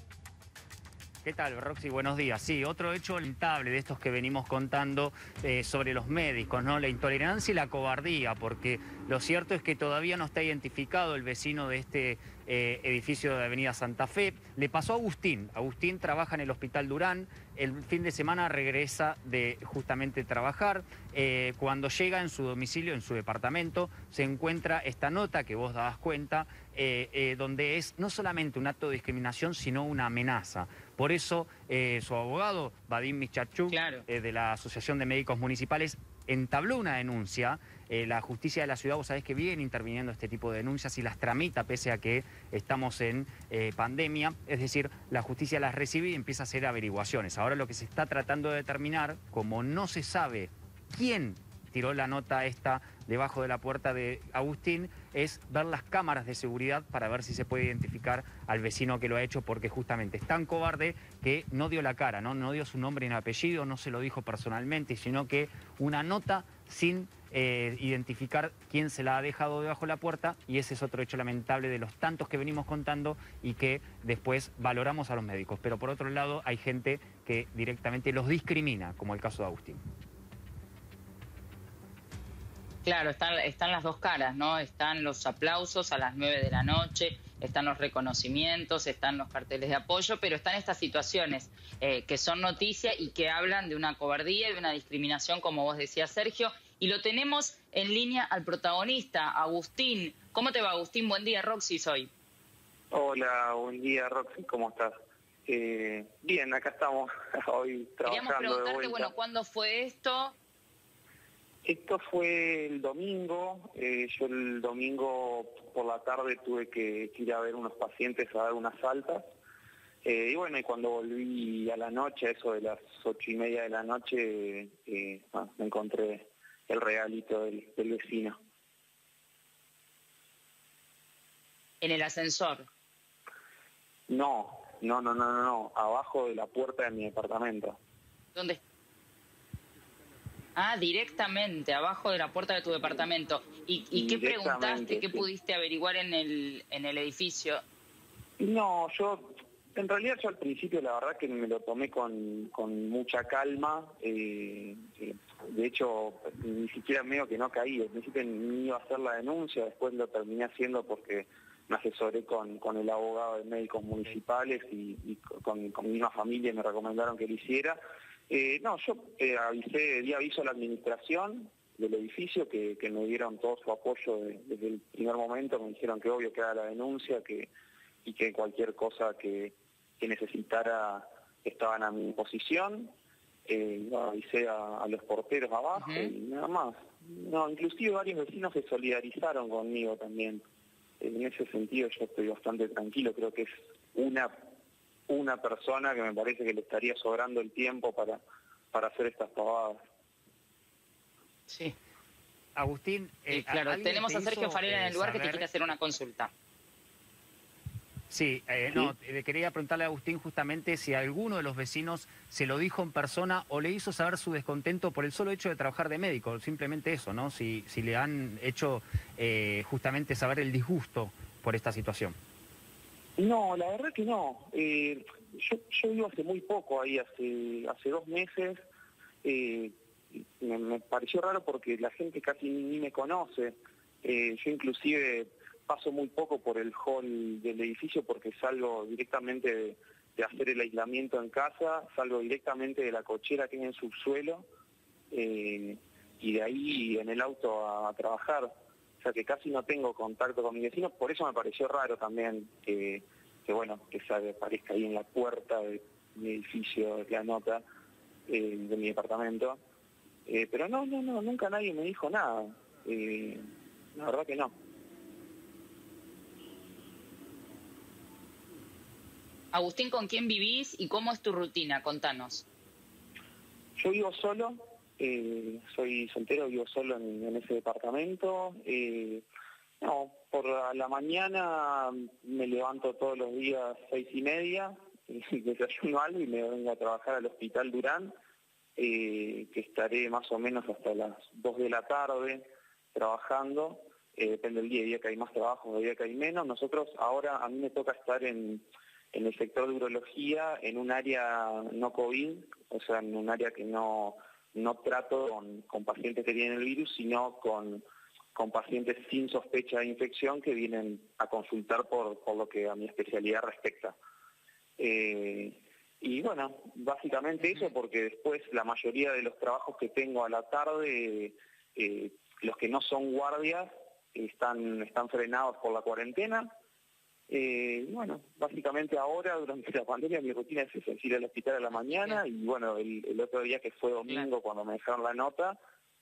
¿Qué tal, Roxy? Buenos días. Sí, otro hecho lamentable de estos que venimos contando eh, sobre los médicos, ¿no? La intolerancia y la cobardía, porque lo cierto es que todavía no está identificado el vecino de este eh, edificio de Avenida Santa Fe. Le pasó a Agustín. Agustín trabaja en el Hospital Durán. El fin de semana regresa de justamente trabajar. Eh, cuando llega en su domicilio, en su departamento, se encuentra esta nota que vos dabas cuenta, donde es no solamente un acto de discriminación, sino una amenaza. Por eso eh, su abogado, Vadim Michachuk, eh, de la Asociación de Médicos Municipales, entabló una denuncia. Eh, la justicia de la ciudad, vos sabés que viene interviniendo este tipo de denuncias y las tramita pese a que estamos en pandemia. Es decir, la justicia las recibe y empieza a hacer averiguaciones. Ahora lo que se está tratando de determinar, como no se sabe quién tiró la nota esta debajo de la puerta de Agustín, es ver las cámaras de seguridad para ver si se puede identificar al vecino que lo ha hecho, porque justamente es tan cobarde que no dio la cara, no, no dio su nombre ni apellido, no se lo dijo personalmente, sino que una nota sin eh, identificar quién se la ha dejado debajo de la puerta y ese es otro hecho lamentable de los tantos que venimos contando y que después valoramos a los médicos. Pero por otro lado hay gente que directamente los discrimina, como el caso de Agustín. Claro, están, están las dos caras, ¿no? Están los aplausos a las nueve de la noche, están los reconocimientos, están los carteles de apoyo, pero están estas situaciones eh, que son noticia y que hablan de una cobardía y de una discriminación, como vos decías, Sergio. Y lo tenemos en línea al protagonista, Agustín. ¿Cómo te va, Agustín? Buen día, Roxy, soy. Hola, buen día, Roxy, ¿cómo estás? Eh, bien, acá estamos hoy trabajando. Queríamos preguntarte, bueno, ¿cuándo fue esto? Esto fue el domingo, eh, yo el domingo por la tarde tuve que ir a ver unos pacientes a dar unas altas, eh, y bueno, y cuando volví a la noche, eso de las ocho y media de la noche, eh, me encontré el regalito del, del vecino. ¿En el ascensor? No, no, no, no, no, abajo de la puerta de mi departamento. ¿Dónde Ah, directamente, abajo de la puerta de tu departamento. ¿Y, qué preguntaste, qué pudiste averiguar en el, en el edificio? No, yo, en realidad yo al principio la verdad que me lo tomé con, con mucha calma. Eh, eh, de hecho, ni siquiera medio que no caí. Al principio ni iba a hacer la denuncia, después lo terminé haciendo porque me asesoré con, con el abogado de médicos municipales y, con, con mi misma familia me recomendaron que lo hiciera. Eh, no, yo eh, avisé, di aviso a la administración del edificio que, me dieron todo su apoyo desde el primer momento, me dijeron que obvio que haga la denuncia que, y que cualquier cosa que, necesitara estaban a mi disposición. Eh, avisé a, los porteros abajo y nada más. No, inclusive varios vecinos se solidarizaron conmigo también. En ese sentido yo estoy bastante tranquilo, creo que es una una persona que me parece que le estaría sobrando el tiempo para, para hacer estas pavadas. Sí. Agustín, eh, claro, tenemos a Sergio Farera en el lugar que te quiere hacer una consulta. Sí, eh, no, quería preguntarle a Agustín justamente si alguno de los vecinos se lo dijo en persona o le hizo saber su descontento por el solo hecho de trabajar de médico, simplemente eso, ¿no? Si, si le han hecho eh, justamente saber el disgusto por esta situación. No, la verdad que no. Eh, yo, yo vivo hace muy poco ahí, hace, hace dos meses. Eh, me, pareció raro porque la gente casi ni, me conoce. Eh, yo inclusive paso muy poco por el hall del edificio porque salgo directamente de, hacer el aislamiento en casa, salgo directamente de la cochera que hay en subsuelo y de ahí en el auto a trabajar sea que casi no tengo contacto con mis vecinos, por eso me pareció raro también que, bueno, que se aparezca ahí en la puerta de mi edificio, la nota eh, de mi departamento. Eh, pero no, no, no, nunca nadie me dijo nada. Eh, la verdad que no. Agustín, ¿con quién vivís y cómo es tu rutina? Contanos. Yo vivo solo, eh, soy soltero, vivo solo en, ese departamento. Eh, por la mañana me levanto todos los días seis y media, desayuno algo y me vengo a trabajar al Hospital Durán, eh, que estaré más o menos hasta las dos de la tarde trabajando. depende del día, día que hay más trabajo, del día que hay menos. Nosotros ahora, a mí me toca estar en, en el sector de urología, en un área no COVID, o sea, en un área que no no trato con, pacientes que tienen el virus, sino con, pacientes sin sospecha de infección que vienen a consultar por, lo que a mi especialidad respecta. Eh, y bueno, básicamente eso, porque después la mayoría de los trabajos que tengo a la tarde, eh, los que no son guardias, están, están frenados por la cuarentena, eh, bueno, básicamente ahora, durante la pandemia, mi rutina es ir al hospital a la mañana y bueno, el, otro día que fue domingo, cuando me dejaron la nota,